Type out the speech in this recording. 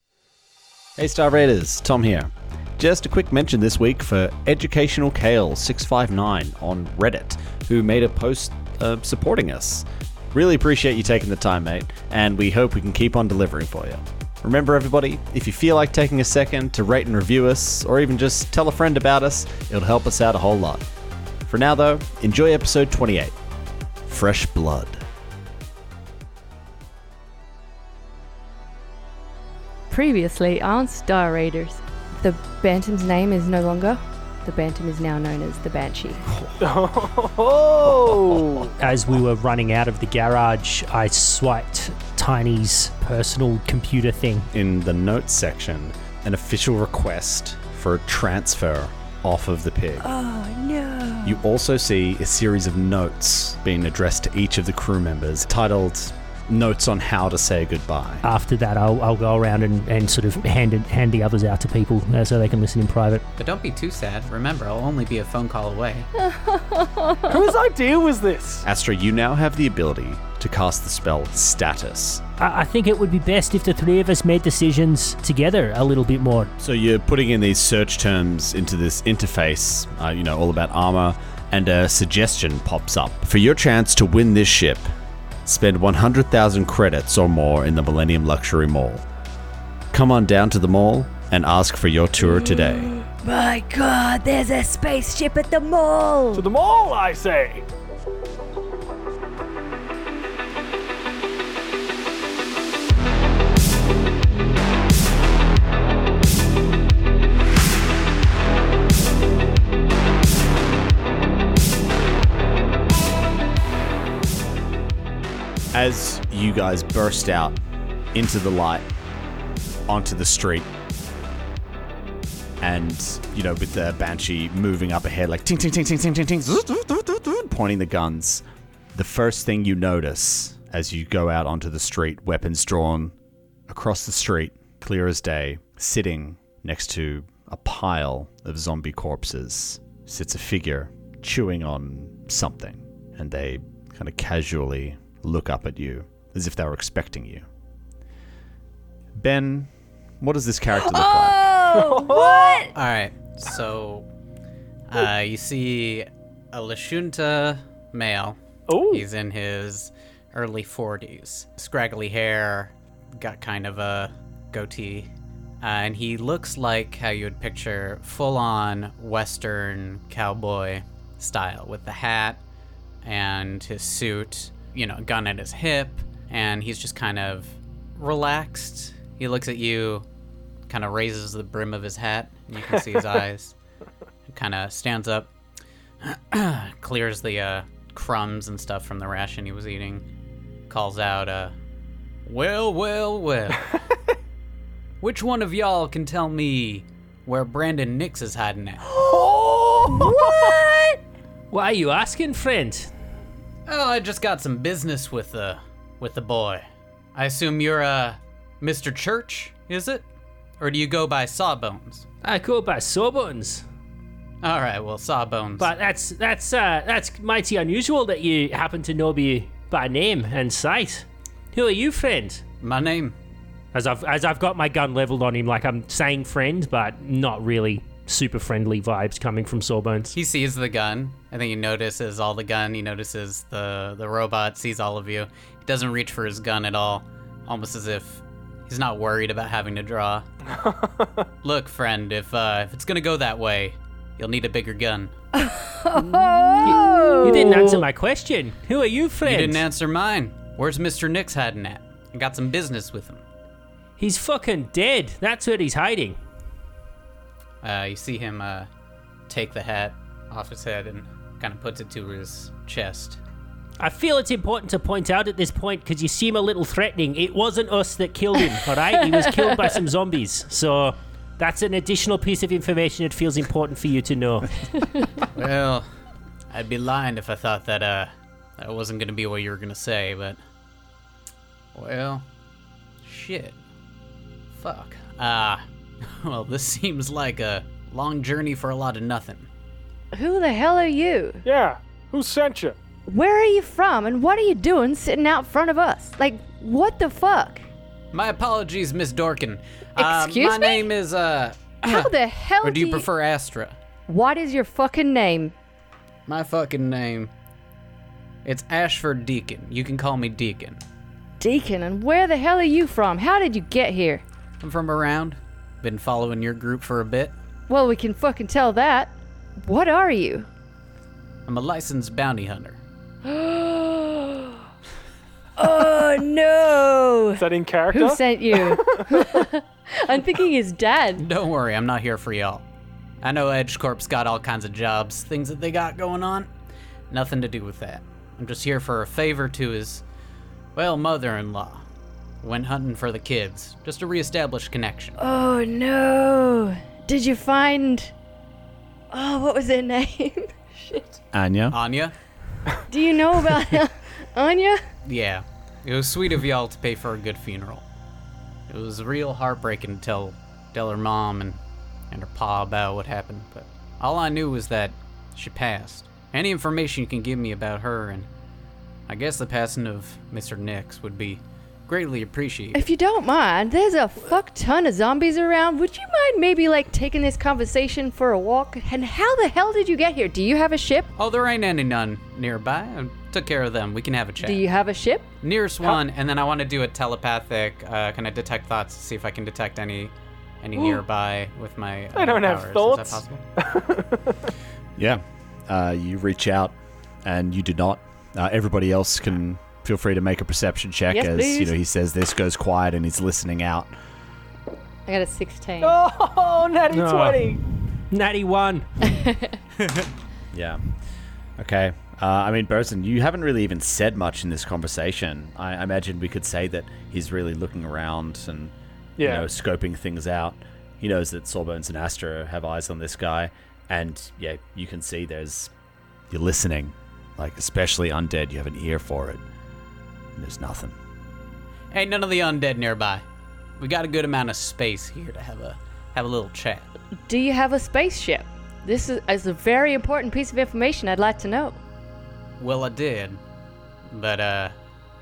Hey, Star Raiders, Tom here. Just a quick mention this week for Educational Kale 659 on Reddit, who made a post uh, supporting us. Really appreciate you taking the time, mate, and we hope we can keep on delivering for you. Remember, everybody, if you feel like taking a second to rate and review us, or even just tell a friend about us, it'll help us out a whole lot. For now, though, enjoy episode 28 Fresh Blood. Previously on Star Raiders, the Bantam's name is no longer. The Bantam is now known as the Banshee. Oh! As we were running out of the garage, I swiped Tiny's personal computer thing. in the notes section an official request for a transfer off of the pig. Oh no. You also see a series of notes being addressed to each of the crew members titled Notes on How to Say Goodbye. After that, I'll, I'll go around and, and sort of hand, it, hand the others out to people uh, so they can listen in private. But don't be too sad. Remember, I'll only be a phone call away. Whose idea was this? Astra, you now have the ability to cast the spell Status. I, I think it would be best if the three of us made decisions together a little bit more. So you're putting in these search terms into this interface, uh, you know, all about armor, and a suggestion pops up. For your chance to win this ship, spend 100,000 credits or more in the Millennium Luxury Mall. Come on down to the mall and ask for your tour today. My god, there's a spaceship at the mall! To the mall, I say. As you guys burst out into the light, onto the street, and you know, with the banshee moving up ahead, like ting ting ting ting ting ting ting, zoot, zoot, zoot, zoot, zoot, pointing the guns. The first thing you notice as you go out onto the street, weapons drawn across the street, clear as day, sitting next to a pile of zombie corpses, sits a figure chewing on something, and they kind of casually look up at you as if they were expecting you. Ben, what does this character look like? All right. So, uh, you see a Lashunta male. Oh. He's in his early 40s. Scraggly hair, got kind of a goatee. Uh, and he looks like how you would picture full on Western cowboy style with the hat and his suit, you know, gun at his hip. And he's just kind of relaxed. He looks at you, kind of raises the brim of his hat, and you can see his eyes. Kind of stands up, clears the uh, crumbs and stuff from the ration he was eating, calls out, uh, Well, well, well. Which one of y'all can tell me where Brandon Nix is hiding at? Why are you asking, friend? Oh, I just got some business with the with the boy. I assume you're uh Mr. Church, is it? Or do you go by Sawbones? I go by Sawbones, All right, well, Sawbones. but that's that's uh, that's mighty unusual that you happen to know me by name and sight. Who are you, friend? my name as I've as I've got my gun leveled on him, like I'm saying friend, but not really super friendly vibes coming from Sawbones. He sees the gun. I think he notices all the gun. He notices the the robot sees all of you. He doesn't reach for his gun at all, almost as if he's not worried about having to draw. Look, friend, if uh, if it's gonna go that way, you'll need a bigger gun. You didn't answer my question. Who are you, friend? You didn't answer mine. Where's Mr. Nix hiding at? I got some business with him. he's fucking dead. That's what he's hiding. Uh, you see him uh, take the hat off his head and kind of puts it to his chest. I feel it's important to point out at this point because you seem a little threatening. It wasn't us that killed him, all right? He was killed by some zombies. So that's an additional piece of information it feels important for you to know. Well, I'd be lying if I thought that uh that wasn't gonna be what you were gonna say, but well, shit, fuck. Ah, well, this seems like a long journey for a lot of nothing. Who the hell are you? Yeah. Who sent you? Where are you from and what are you doing sitting out front of us? Like, what the fuck? My apologies, Miss Dorkin. Uh, Excuse my me? name is uh. How the hell Or do you do prefer Astra? What is your fucking name? My fucking name. It's Ashford Deacon. You can call me Deacon. Deacon, and where the hell are you from? How did you get here? I'm from around. Been following your group for a bit. Well, we can fucking tell that. What are you? I'm a licensed bounty hunter. Oh no! Is that in character? Who sent you? I'm thinking his dad. Don't worry, I'm not here for y'all. I know Edge Corp's got all kinds of jobs, things that they got going on. Nothing to do with that. I'm just here for a favor to his, well, mother in law. Went hunting for the kids, just to reestablish connection. Oh no! Did you find. Oh, what was their name? Shit. Anya. Anya? Do you know about Anya? Yeah. It was sweet of y'all to pay for a good funeral. It was real heartbreaking to tell, tell her mom and, and her pa about what happened, but all I knew was that she passed. Any information you can give me about her and I guess the passing of Mr. Nix would be greatly appreciated. If you don't mind, there's a fuck ton of zombies around. Would you mind maybe like taking this conversation for a walk? And how the hell did you get here? Do you have a ship? Oh, there ain't any none nearby. I took care of them. We can have a chat. Do you have a ship? Nearest Oh. one, and then I want to do a telepathic, uh, kind of detect thoughts, see if I can detect any, any nearby with my. Uh, I don't have powers. Is thoughts. that possible? Yeah. Uh, you reach out and you do not. Uh, everybody else can feel free to make a perception check Yes, as you please. know he says this goes quiet and he's listening out. I got a 16. Oh, natty No. 20. Natty one. Yeah. Okay. Uh, I mean, Bosun, you haven't really even said much in this conversation. I I imagine we could say that he's really looking around and you Yeah. know scoping things out. He knows that Sawbones and Astra have eyes on this guy, and yeah, you can see there's you're listening, like especially undead. You have an ear for it. And there's nothing. Ain't none of the undead nearby. We got a good amount of space here to have a have a little chat. Do you have a spaceship? This is, is a very important piece of information I'd like to know. Well, I did, but uh,